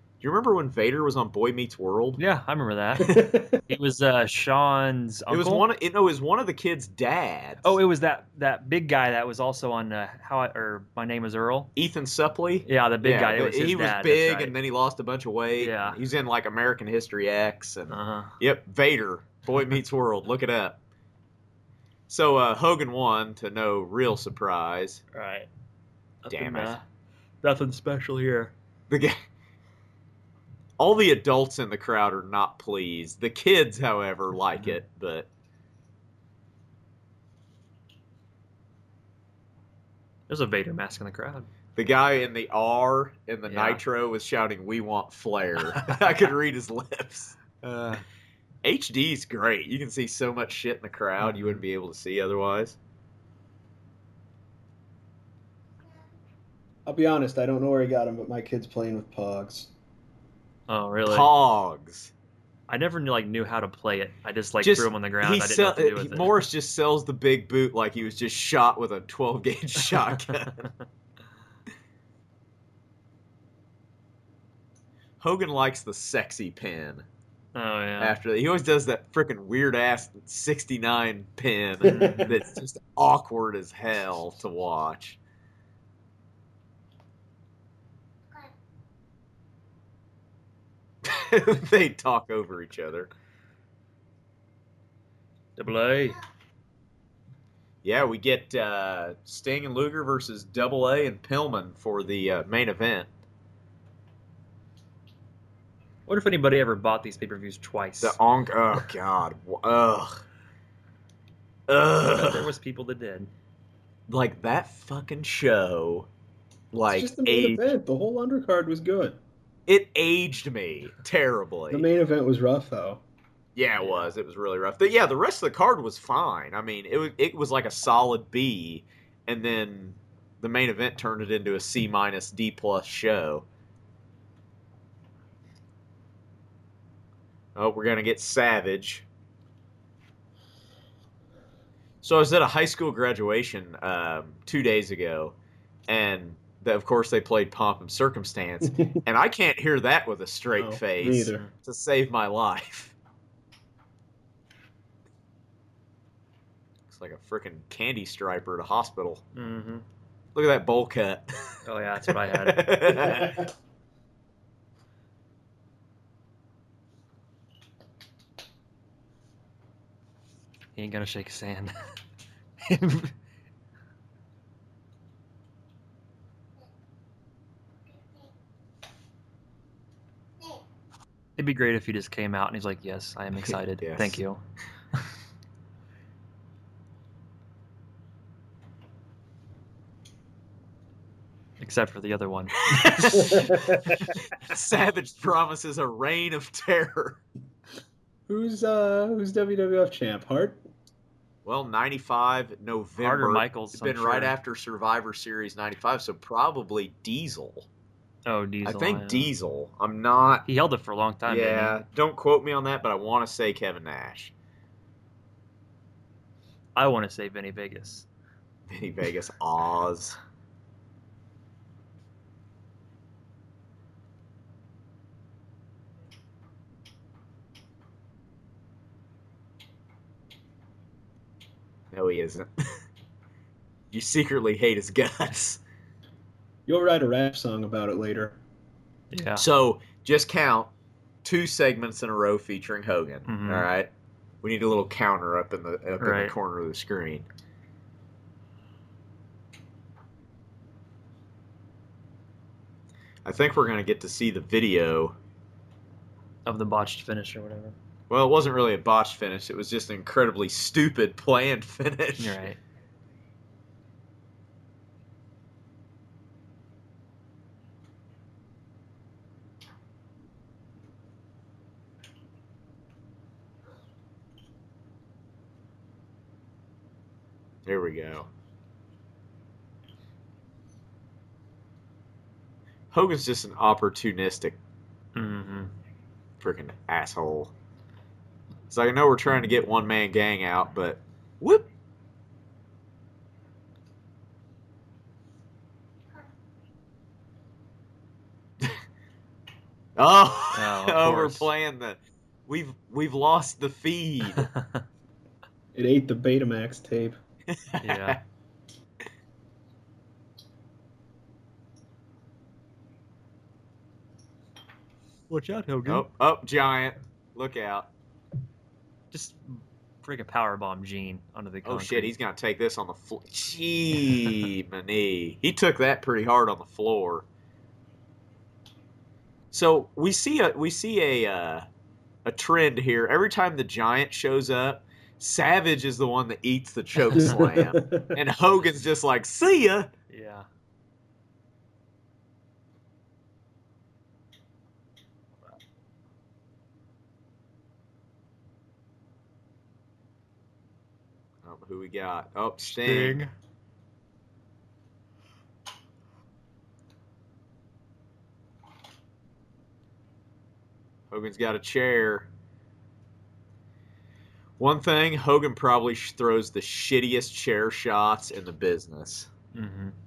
Do you remember when Vader was on Boy Meets World? Yeah, I remember that. It was uh, Sean's uncle. It was one. Of, it, no, it was one of the kids' dads. Oh, it was that that big guy that was also on uh, how I, or my name is Earl. Ethan Suplee. Yeah, the big Yeah, guy. It the- was his he was dad, that's big, right. and then he lost a bunch of weight. Yeah. and he's in like American History X, and uh-huh. yep, Vader, Boy Meets World. Look it up. So uh, Hogan won to no real surprise. Right. Damn Nothing, it. uh, nothing special here. The guy, all the adults in the crowd are not pleased. The kids, however, like Mm-hmm. it, but There's a Vader mask in the crowd. the guy in the R in the Yeah. Nitro was shouting, "We want Flair." I could read his lips. Uh, HD's great. You can see so much shit in the crowd you Mm-hmm. wouldn't be able to see otherwise. I'll be honest, I don't know where he got him, but my kid's playing with Pogs. oh, really? Pogs. I never knew, like knew how to play it. I just like Just- threw him on the ground. I he didn't sell, know what to do he- with it. Morris just sells the big boot like he was just shot with a 12 gauge shotgun. Hogan likes the sexy pin. oh yeah. After that, he always does that freaking weird ass 69 pin that's just awkward as hell to watch. they talk over each other. Double A. Yeah, we get uh, Sting and Luger versus Double A and Pillman for the uh, main event. What if anybody ever bought these pay per views twice? The onk. Oh God. W- Ugh. But there Ugh. was people that did. Like that fucking show. Like it's just the main aged, event. The whole undercard was good. it aged me terribly. The main event was rough though. yeah, it was. It was really rough. But yeah, the rest of the card was fine. I mean, it was it was like a solid B, and then the main event turned it into a C minus D plus show. Oh, we're gonna get savage. So I was at a high school graduation um, two days ago, and the, of course they played "Pomp and Circumstance," and I can't hear that with a straight No, me face either. to save my life. Looks like a freaking candy striper at a hospital. Mm-hmm. Look at that bowl cut. Oh yeah, that's what I had. had. he ain't gonna shake his hand. It'd be great if he just came out and he's like, "Yes, I am excited. Yes. Thank you." Except for the other one. Savage promises a reign of terror. who's uh who's WWF champ? Hart? Well, 95 November. Harder Michaels. It's I'm been right sure. after Survivor Series 95, so probably Diesel. Oh, Diesel. I think yeah. Diesel. I'm not. He held it for a long time. didn't he? yeah, don't quote me on that, but I want to say Kevin Nash. I want to say Vinny Vegas. Vinny Vegas, Oz. No, he isn't. you secretly hate his guts. You'll write a rap song about it later. Yeah. So just count two segments in a row featuring Hogan. Mhm. all right, we need a little counter up in the up in Right. the corner of the screen. I think we're gonna get to see the video. of the botched finish or whatever. Well, it wasn't really a botched finish. It was just an incredibly stupid planned finish. You're right. Here we go. Hogan's just an opportunistic Mm-hmm. freaking asshole. It's like I know we're trying to get one man gang out, but whoop. oh, Oh, of oh we're course. playing the we've we've lost the feed. It ate the Betamax tape. yeah. Watch out, Hogan. Nope. Up Oh, giant. Look out. Just break a power bomb Gene onto the Oh concrete. shit, he's gonna take this on the floor. Gee, my knee. He took that pretty hard on the floor. So we see a we see a uh, a trend here. Every time the giant shows up, Savage is the one that eats the choke slam, and Hogan's just like, "See ya." Yeah. Oh, who we got? Oh, Sting. Hogan's got a chair. One thing, Hogan probably sh- throws the shittiest chair shots in the business, Mm-hmm.